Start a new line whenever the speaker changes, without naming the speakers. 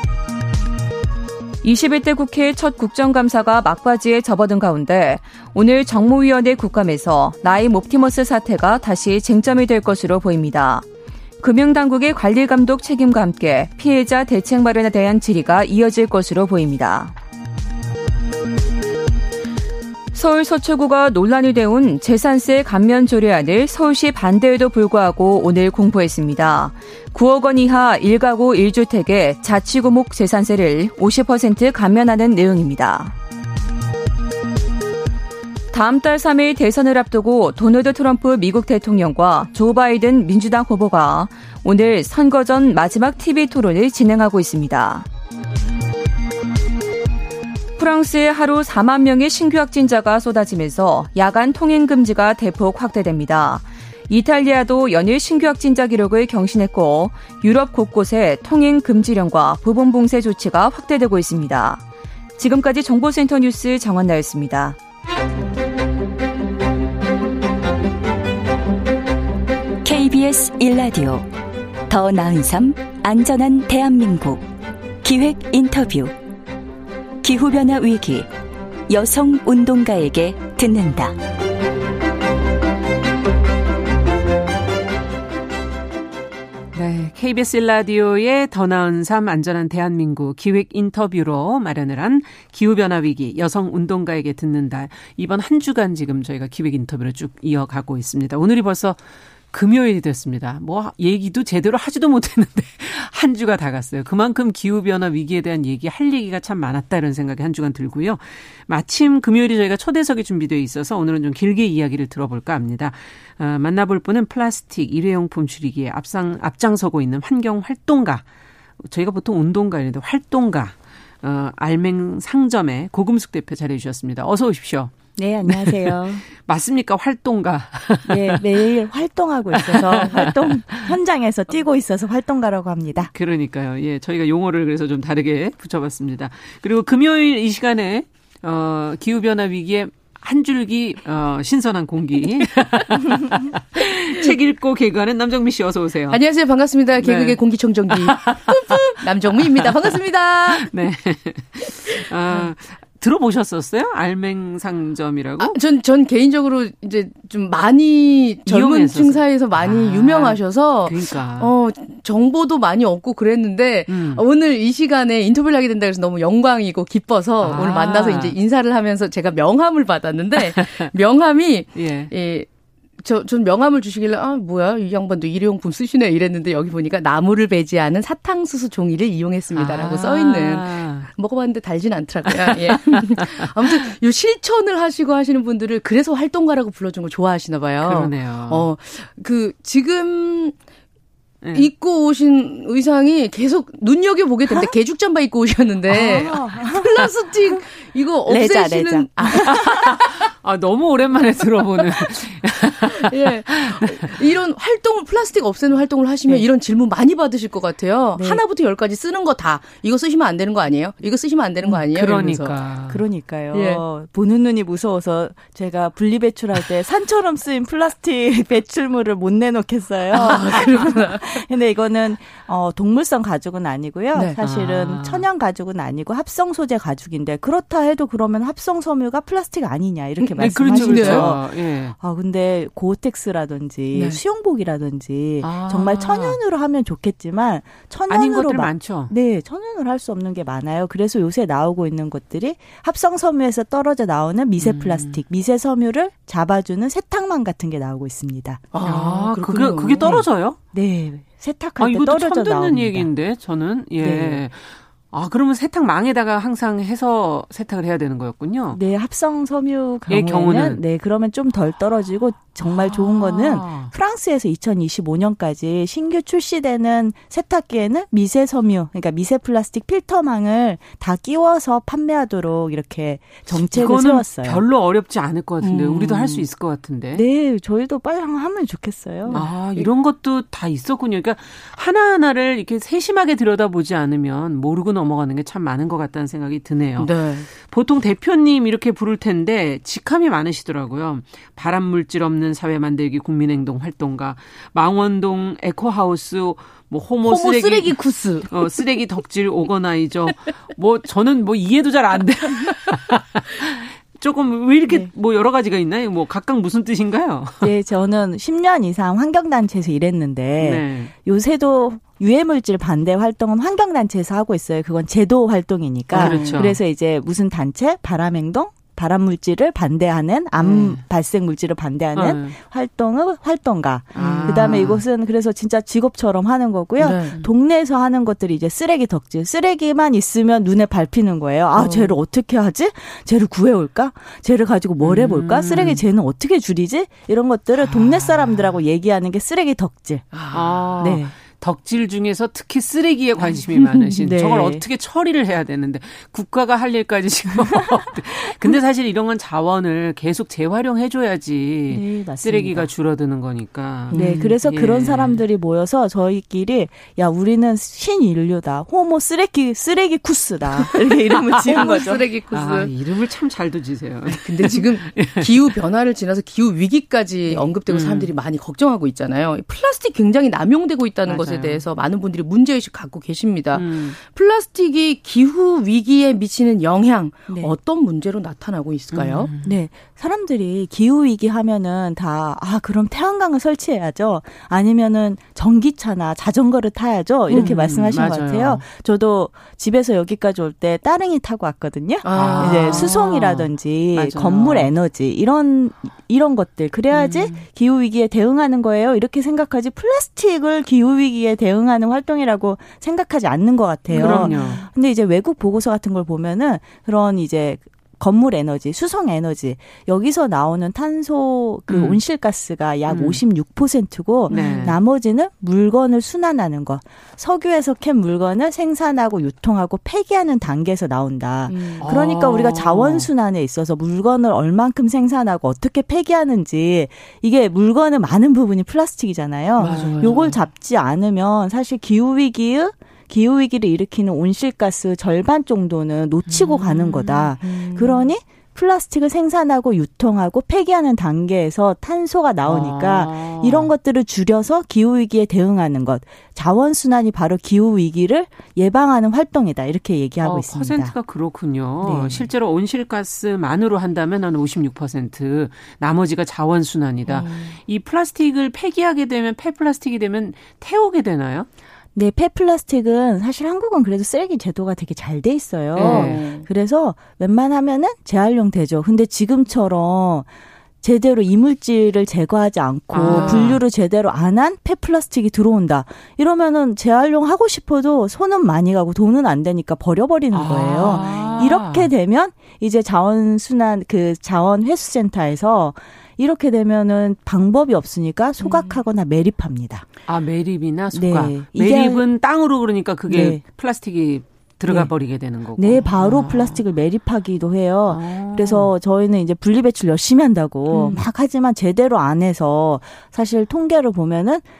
21대 국회 첫 국정감사가 막바지에 접어든 가운데 오늘 정무위원회 국감에서 나이 옵티머스 사태가 다시 쟁점이 될 것으로 보입니다. 금융당국의 관리감독 책임과 함께 피해자 대책 마련에 대한 질의가 이어질 것으로 보입니다. 서울 서초구가 논란이 되온 재산세 감면 조례안을 서울시 반대에도 불구하고 오늘 공포했습니다. 9억 원 이하 1가구 1주택의 자치구목 재산세를 50% 감면하는 내용입니다. 다음 달 3일 대선을 앞두고 도널드 트럼프 미국 대통령과 조 바이든 민주당 후보가 오늘 선거 전 마지막 TV 토론을 진행하고 있습니다. 프랑스에 하루 4만 명의 신규 확진자가 쏟아지면서 야간 통행 금지가 대폭 확대됩니다. 이탈리아도 연일 신규 확진자 기록을 경신했고 유럽 곳곳에 통행 금지령과 부분 봉쇄 조치가 확대되고 있습니다. 지금까지 정보센터 뉴스 정원나였습니다.
KBS 1라디오 더 나은 삶 안전한 대한민국 기획 인터뷰 기후변화 위기 여성 운동가에게 듣는다.
네, KBS 라디오의 더 나은 삶 안전한 대한민국 기획 인터뷰로 마련을 한 기후변화 위기 여성 운동가에게 듣는다. 이번 한 주간 지금 저희가 기획 인터뷰를 쭉 이어가고 있습니다. 오늘이 벌써 금요일이 됐습니다. 뭐 얘기도 제대로 하지도 못했는데 한 주가 다 갔어요. 그만큼 기후 변화 위기에 대한 얘기 할 얘기가 참 많았다 이런 생각이 한 주간 들고요. 마침 금요일이 저희가 초대석이 준비되어 있어서 오늘은 좀 길게 이야기를 들어볼까 합니다. 어, 만나볼 분은 플라스틱 일회용품 줄이기에 앞상, 앞장서고 있는 환경 활동가. 저희가 보통 운동가 이런데 활동가. 어, 알맹 상점의 고금숙 대표 자리해 주셨습니다. 어서 오십시오.
네, 안녕하세요.
맞습니까? 활동가.
네, 매일 활동하고 있어서 활동 현장에서 뛰고 있어서 활동가라고 합니다.
그러니까요. 예, 저희가 용어를 그래서 좀 다르게 붙여봤습니다. 그리고 금요일 이 시간에 어, 기후 변화 위기에 한 줄기 어, 신선한 공기. 책 읽고 개그하는 남정미 씨 어서 오세요.
안녕하세요. 반갑습니다. 개그의 네. 공기청정기. 남정미입니다. 반갑습니다.
네. 아, 들어보셨었어요? 알맹상점이라고?
아, 전, 전 개인적으로 이제 좀 많이 젊은 층 사이에서 많이 아, 유명하셔서
그러니까.
어, 정보도 많이 얻고 그랬는데 음. 오늘 이 시간에 인터뷰를 하게 된다 그래서 너무 영광이고 기뻐서 아. 오늘 만나서 이제 인사를 하면서 제가 명함을 받았는데 명함이 예. 예 저, 전 명함을 주시길래, 아, 뭐야, 이 양반도 일회용품 쓰시네 이랬는데 여기 보니까 나무를 배지하는 사탕수수 종이를 이용했습니다라고 아. 써있는. 먹어봤는데 달진 않더라고요. 예. 아무튼 요 실천을 하시고 하시는 분들을 그래서 활동가라고 불러준 거 좋아하시나 봐요.
그러네요.
어, 그, 지금 네. 입고 오신 의상이 계속 눈여겨 보게 되는데 개죽 잠바 입고 오셨는데 아. 플라스틱 이거 없애시는
레자, 레자.
아, 너무 오랜만에 들어보는
예. 이런 활동을 플라스틱 없애는 활동을 하시면 네. 이런 질문 많이 받으실 것 같아요. 네. 하나부터 열까지 쓰는 거 다 이거 쓰시면 안 되는 거 아니에요? 이거 쓰시면 안 되는 거 아니에요?
그러니까. 이러면서.
그러니까요. 예. 보는 눈이 무서워서 제가 분리 배출할 때 산처럼 쓰인 플라스틱 배출물을 못 내놓겠어요. 아, 그렇구나. 근데 이거는 어, 동물성 가죽은 아니고요. 네. 사실은 아. 천연 가죽은 아니고 합성 소재 가죽인데 그렇다 해도 그러면 합성 섬유가 플라스틱 아니냐 이렇게 네, 말씀하시죠. 그렇죠, 그렇죠. 예. 아 근데 고텍스라든지 네. 수영복이라든지 아. 정말 천연으로 하면 좋겠지만 천연으로
마, 많죠.
네, 천연으로 할 수 없는 게 많아요. 그래서 요새 나오고 있는 것들이 합성 섬유에서 떨어져 나오는 미세 음. 플라스틱, 음. 미세 섬유를 잡아주는 세탁망 같은 게 나오고 있습니다.
아, 아 그게 그게 떨어져요?
네. 세탁할 아, 때 떨어져
듣는 얘기인데 저는 예. 네. 아, 그러면 세탁망에다가 항상 해서 세탁을 해야 되는 거였군요.
네, 합성 섬유 경우에는, 경우는 네, 그러면 좀 덜 떨어지고 정말 좋은 거는 아. 프랑스에서 2025년까지 신규 출시되는 세탁기에는 미세 섬유, 그러니까 미세 플라스틱 필터망을 다 끼워서 판매하도록 이렇게 정책을 세웠어요.
별로 어렵지 않을 것 같은데 음. 우리도 할 수 있을 것 같은데.
네, 저희도 빨리 하면 좋겠어요.
아, 이런 것도 다 있었군요. 그러니까 하나하나를 이렇게 세심하게 들여다보지 않으면 모르고 넘 어가는 게 참 많은 것 같다는 생각이 드네요. 네. 보통 대표님 이렇게 부를 텐데 직함이 많으시더라고요. 발암 물질 없는 사회 만들기 국민행동 활동가, 망원동 에코하우스 뭐 호모, 호모 쓰레기,
쓰레기 쿠스,
어 쓰레기 덕질 오거나이저. 뭐 저는 뭐 이해도 잘 안 돼. 조금 왜 이렇게 네. 뭐 여러 가지가 있나요? 뭐 각각 무슨 뜻인가요?
네, 저는 10년 이상 환경단체에서 일했는데 네. 요새도 유해물질 반대 활동은 환경단체에서 하고 있어요. 그건 제도 활동이니까. 아, 그렇죠. 그래서 이제 무슨 단체, 바람행동, 발암 물질을 반대하는 암 음. 발생 물질을 반대하는 음. 활동을 활동가. 아. 그다음에 이것은 그래서 진짜 직업처럼 하는 거고요. 네. 동네에서 하는 것들이 이제 쓰레기 덕질. 쓰레기만 있으면 눈에 밟히는 거예요. 아, 어. 쟤를 어떻게 하지? 쟤를 구해 올까? 쟤를 가지고 뭘 해 볼까? 음. 쓰레기 쟤는 어떻게 줄이지? 이런 것들을 동네 아. 사람들하고 얘기하는 게 쓰레기 덕질.
아. 네. 덕질 중에서 특히 쓰레기에 관심이 많으신 네. 저걸 어떻게 처리를 해야 되는데 국가가 할 일까지 지금 근데 사실 이런 건 자원을 계속 재활용해 줘야지 네, 쓰레기가 줄어드는 거니까.
네, 음, 그래서 예. 그런 사람들이 모여서 저희끼리 야, 우리는 신인류다. 호모 쓰레기 쓰레기 쿠스다. 이렇게 이름을 지은 거죠.
쓰레기 쿠스. 아, 이름을 참잘 두지세요.
근데 지금 기후 변화를 지나서 기후 위기까지 네. 언급되고 음. 사람들이 많이 걱정하고 있잖아요. 플라스틱 굉장히 남용되고 있다는 것에 것에 대해서 많은 분들이 문제의식 갖고 계십니다. 음. 플라스틱이 기후 위기에 미치는 영향 네. 어떤 문제로 나타나고 있을까요?
음. 네. 사람들이 기후 위기 하면은 다 아, 그럼 태양광을 설치해야죠. 아니면은 전기차나 자전거를 타야죠. 이렇게 음, 말씀하신 것 같아요. 저도 집에서 여기까지 올 때 따릉이 타고 왔거든요. 아. 이제 수송이라든지 맞아요. 건물 에너지 이런 이런 것들 그래야지 음. 기후 위기에 대응하는 거예요. 이렇게 생각하지 플라스틱을 기후 위기 에 대응하는 활동이라고 생각하지 않는 것 같아요.
그럼요.
근데 이제 외국 보고서 같은 걸 보면은 그런 이제 건물 에너지, 수성 에너지 여기서 나오는 탄소 그 음. 온실가스가 약 음. 56%고 네. 나머지는 물건을 순환하는 것. 석유에서 캔 물건을 생산하고 유통하고 폐기하는 단계에서 나온다. 음. 그러니까 아. 우리가 자원 순환에 있어서 물건을 얼만큼 생산하고 어떻게 폐기하는지 이게 물건의 많은 부분이 플라스틱이잖아요. 맞아요. 요걸 잡지 않으면 사실 기후 위기의 기후 위기를 일으키는 온실가스 절반 정도는 놓치고 음. 가는 거다. 음. 그러니 플라스틱을 생산하고 유통하고 폐기하는 단계에서 탄소가 나오니까 아. 이런 것들을 줄여서 기후 위기에 대응하는 것, 자원 순환이 바로 기후 위기를 예방하는 활동이다 이렇게 얘기하고 어, 있습니다.
퍼센트가 그렇군요. 네. 실제로 온실가스만으로 한다면 한 56%, 나머지가 자원 순환이다. 음. 이 플라스틱을 폐기하게 되면 폐플라스틱이 되면 태우게 되나요?
네, 폐플라스틱은 사실 한국은 그래도 쓰레기 제도가 되게 잘 돼 있어요. 네. 그래서 웬만하면은 재활용 되죠. 근데 지금처럼 제대로 이물질을 제거하지 않고 아. 분류를 제대로 안 한 폐플라스틱이 들어온다. 이러면은 재활용하고 싶어도 손은 많이 가고 돈은 안 되니까 버려버리는 아. 거예요. 아. 이렇게 되면 이제 자원순환 그 자원회수센터에서 이렇게 되면은 방법이 없으니까 소각하거나 음. 매립합니다.
아 매립이나 소각. 네. 매립은 땅으로 그러니까 그게 네. 플라스틱이 들어가 네. 버리게 되는 거고.
네, 바로 아. 플라스틱을 매립하기도 해요. 아. 그래서 저희는 이제 분리배출 열심히 한다고 음. 막 하지만 제대로 안 해서 사실 통계를 보면은